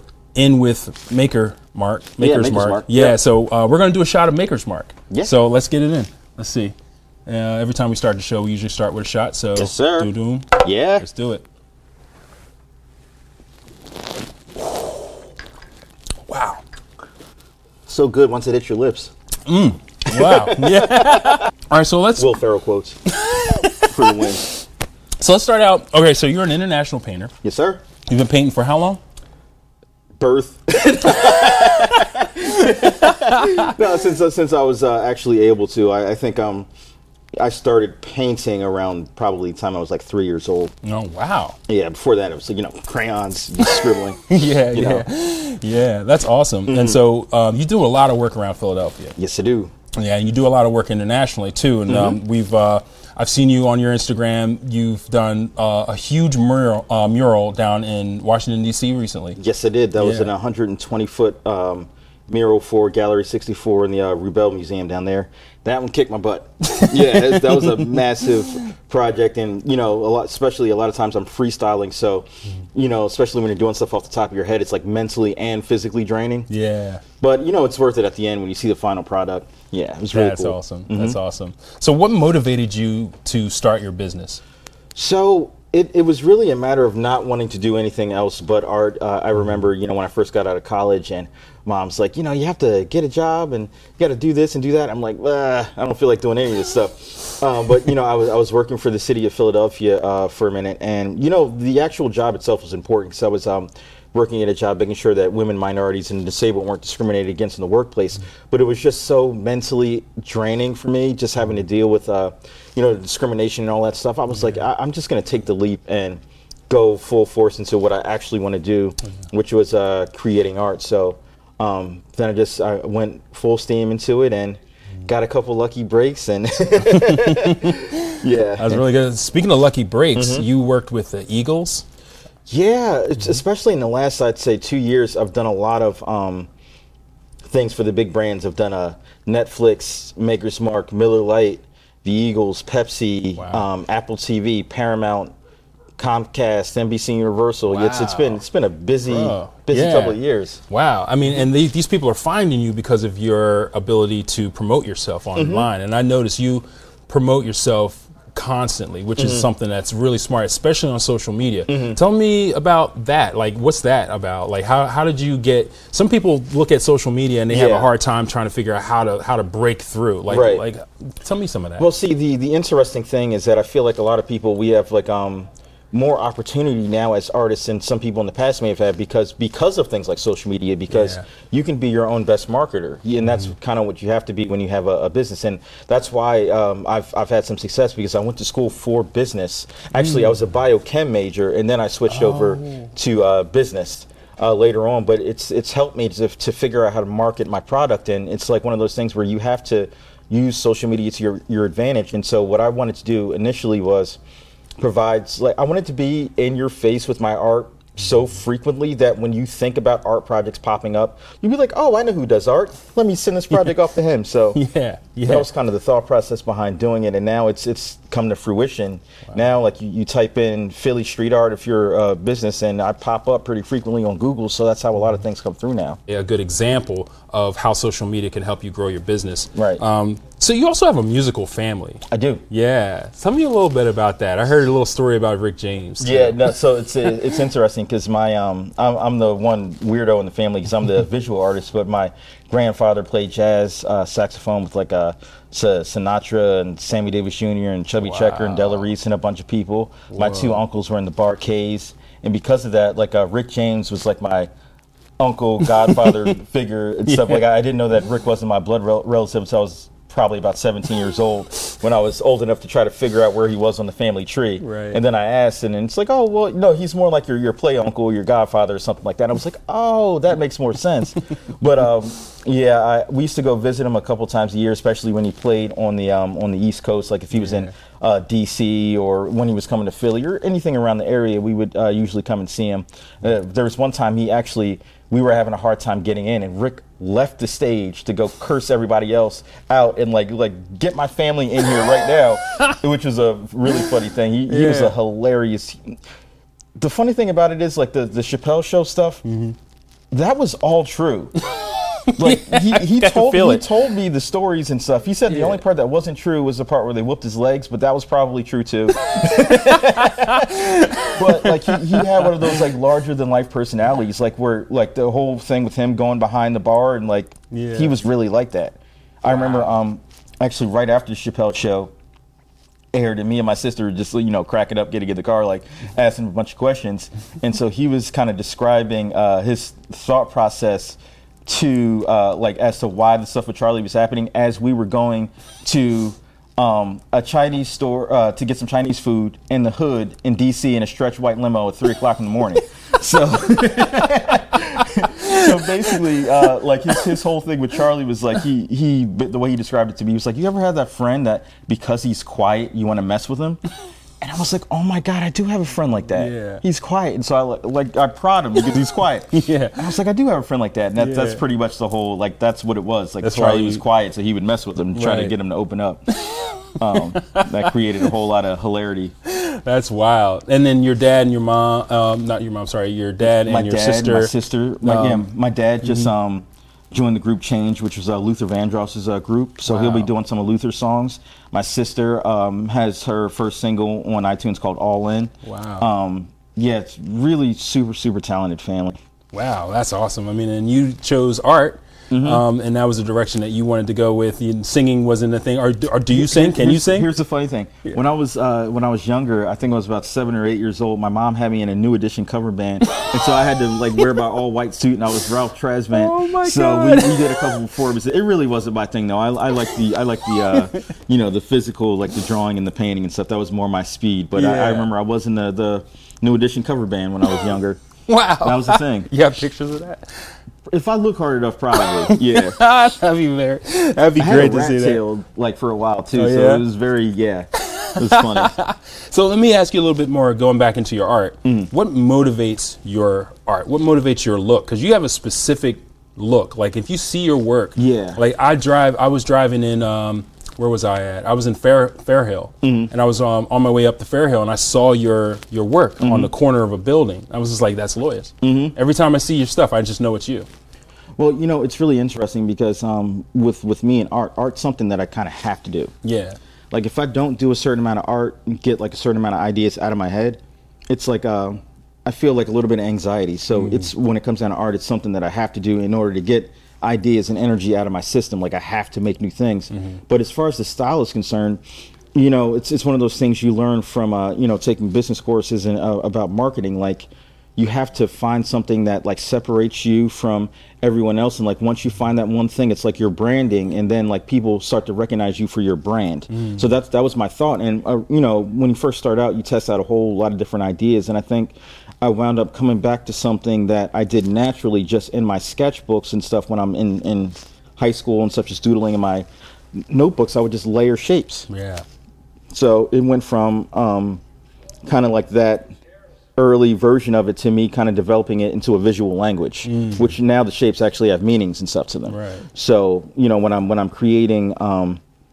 in with Maker Mark. Maker's, Maker's Mark. Mark. Yeah. Yeah. So uh, we're gonna do a shot of Maker's Mark. Yeah. So let's get it in. Let's see. Uh, every time we start the show, we usually start with a shot. So Yes, sir. Doom, doom. Yeah. Let's do it. Wow. So good once it hits your lips. Wow. yeah. All right, so let's Will Ferrell quotes for the win. so let's start out. Okay, so you're an international painter. Yes, sir. You've been painting for how long? Birth. no, since uh, since I was uh, actually able to, I, I think um, I started painting around probably the time I was like three years old. Oh, wow. Yeah, before that it was you know crayons, scribbling. Yeah, You yeah, yeah. That's awesome. And so um, you do a lot of work around Philadelphia. yes, I do. Yeah, and you do a lot of work internationally too. And um, we've uh, I've seen you on your Instagram. You've done uh, a huge mural uh, mural down in Washington D.C. recently. Yes, I did. That was Yeah. an 120 foot um, mural for Gallery 64 in the uh, Rubell Museum down there. That one kicked my butt. yeah, that that was a massive project, and you know, a lot, especially a lot of times I'm freestyling. So, mm-hmm. you know, especially when you're doing stuff off the top of your head, it's like mentally and physically draining. Yeah. But you know, it's worth it at the end when you see the final product. Yeah, it was really That's cool. awesome. Mm-hmm. That's awesome. So, what motivated you to start your business? So it, it was really a matter of not wanting to do anything else but art. Uh, I remember, you know, when I first got out of college and mom's like, you know, you have to get a job and you got to do this and do that. I'm like, "Ah, I don't feel like doing any of this stuff. Um, but, you know, I was, I was working for the city of Philadelphia uh, for a minute. And, you know, the actual job itself was important because I was um, working at a job making sure that women, minorities, and disabled weren't discriminated against in the workplace. But it was just so mentally draining for me, just having to deal with, uh, you know, the discrimination and all that stuff. I was like, I- I'm just going to take the leap and go full force into what I actually want to do, which was uh, creating art. So um, then I just I went full steam into it and got a couple lucky breaks and yeah. That was really good. Speaking of lucky breaks, you worked with the Eagles. Yeah, it's, especially in the last, I'd say, two years, I've done a lot of um, things for the big brands. I've done a Netflix, Maker's Mark, Miller Lite, the Eagles, Pepsi, Wow. um, Apple TV, Paramount, Comcast, NBC Universal. It's it's been it's been a busy Bro, busy yeah. couple of years. Wow. I mean, and these, these people are finding you because of your ability to promote yourself online. And I notice you promote yourself constantly, which is something that's really smart, especially on social media. Tell me about that. Like, what's that about? Like, how, how did you get? Some people look at social media and they have a hard time trying to figure out how to how to break through. Like, Right. like, tell me some of that. Well, see, the the interesting thing is that I feel like a lot of people we have like um more opportunity now as artists than some people in the past may have had because because of things like social media because Yeah. you can be your own best marketer. And that's kind of what you have to be when you have a, a business. And that's why um, I've, I've had some success because I went to school for business. Actually I was a biochem major and then I switched over to uh, business uh, later on. But it's it's helped me to, to figure out how to market my product. And it's like one of those things where you have to use social media to your, your advantage. And so what I wanted to do initially was provides like I wanted to be in your face with my art so frequently that when you think about art projects popping up, you'd be like, "Oh, I know who does art. Let me send this project off to him." So yeah, yeah. that was kind of the thought process behind doing it, and now it's it's come to fruition. Now, like you, you type in Philly street art if you're a business, and I pop up pretty frequently on Google. So that's how a lot of things come through now. a good example of how social media can help you grow your business. Right. Um, so you also have a musical family. I do. Yeah. Tell me a little bit about that. I heard a little story about Rick James. too. Yeah, no, so it's it's interesting because my um I'm, I'm the one weirdo in the family because I'm the visual artist, but my grandfather played jazz uh, saxophone with like uh, Sa- Sinatra and Sammy Davis Jr. and Chubby Checker and Della Reese and a bunch of people. My two uncles were in the Barcades, and because of that, like uh, Rick James was like my uncle, godfather figure and stuff. Like I, I didn't know that Rick wasn't my blood rel- relative until I was probably about 17 years old when I was old enough to try to figure out where he was on the family tree. Right. And then I asked, and it's like, oh, well, no, he's more like your, your play uncle, your godfather, or something like that. And I was like, oh, that makes more sense. but um, yeah, I, we used to go visit him a couple times a year, especially when he played on the um, on the East Coast. Like if he was in uh, DC or when he was coming to Philly or anything around the area, we would uh, usually come and see him. Uh, there was one time he actually, we were having a hard time getting in, and Rick left the stage to go curse everybody else out and like like get my family in here right now, which was a really funny thing. He, he was a hilarious. The funny thing about it is like the the Chappelle show stuff. That was all true. Like he, he told he it. told me the stories and stuff. He said the only part that wasn't true was the part where they whooped his legs, but that was probably true too. but like he, he had one of those like larger than life personalities, like where like the whole thing with him going behind the bar and like Yeah. he was really like that. I remember um actually right after the Chappelle show aired and me and my sister were just you know cracking up getting in the car like asking him a bunch of questions and so he was kind of describing uh, his thought process to uh, like as to why the stuff with charlie was happening as we were going to um, a chinese store uh, to get some chinese food in the hood in dc in a stretch white limo at 3 o'clock in the morning so so basically, uh, like his, his whole thing with Charlie was like he he the way he described it to me he was like, you ever had that friend that because he's quiet you want to mess with him? And I was like, oh my god, I do have a friend like that. Yeah. He's quiet, and so I like, I prod him because he's quiet. Yeah. And I was like, I do have a friend like that, and that, that's pretty much the whole like that's what it was. Like That's Charlie you- was quiet, so he would mess with him, try to get him to open up. um, that created a whole lot of hilarity. That's wild. And then your dad and your mom, um, not your mom, sorry, your dad and my your dad, sister. my sister, my, yeah, um, my dad just um, joined the group Change, which was uh, Luther Vandross's uh, group. So he'll be doing some of Luther's songs. My sister um, has her first single on iTunes called All In. Wow. Um, yeah, it's really super super talented family. Wow, that's awesome. I mean, and you chose art, Mm-hmm. um, and that was the direction that you wanted to go with. You, singing wasn't a thing. Or, or do you sing? Can you sing? Here's the funny thing. When I was uh, when I was younger, I think I was about seven or eight years old. My mom had me in a New Edition cover band, and so I had to like wear my all white suit, and I was Ralph Tresvant. Oh, my so God. we, we did a couple performances. It really wasn't my thing though. I, I like the I like the uh, you know the physical, like the drawing and the painting and stuff. That was more my speed. But I, I remember I was in the the New Edition cover band when I was younger. wow, That was the thing. You have pictures of that? If I look hard enough, probably yeah. that'd be very. That'd be I great to see rat that. like for a while too, Oh, so it was very yeah. It was funny. So let me ask you a little bit more, going back into your art. Mm. What motivates your art? What motivates your look? Because you have a specific look. Like if you see your work, Yeah. Like I drive. I was driving in. Um, where was I at? I was in Fair Fairhill, Mm-hmm. and I was um, on my way up to Fairhill, and I saw your your work Mm-hmm. on the corner of a building. I was just like, "That's Loyas." Mm-hmm. Every time I see your stuff, I just know it's you. Well, you know, it's really interesting because um, with with me and art, art's something that I kind of have to do. Yeah. Like if I don't do a certain amount of art and get like a certain amount of ideas out of my head, it's like uh, I feel like a little bit of anxiety. So it's when it comes down to art, it's something that I have to do in order to get ideas and energy out of my system. Like I have to make new things. But as far as the style is concerned, you know, it's it's one of those things you learn from uh, you know taking business courses and uh, about marketing. Like you have to find something that like separates you from everyone else and like once you find that one thing it's like your branding and then like people start to recognize you for your brand. So that's that was my thought and uh, you know when you first start out you test out a whole lot of different ideas and i think i wound up coming back to something that i did naturally just in my sketchbooks and stuff when i'm in in high school and such as doodling in my notebooks i would just layer shapes. Yeah. so it went from um, kind of like that early version of it to me kind of developing it into a visual language, which now the shapes actually have meanings and stuff to them. Right. So you know when I'm when I'm creating um,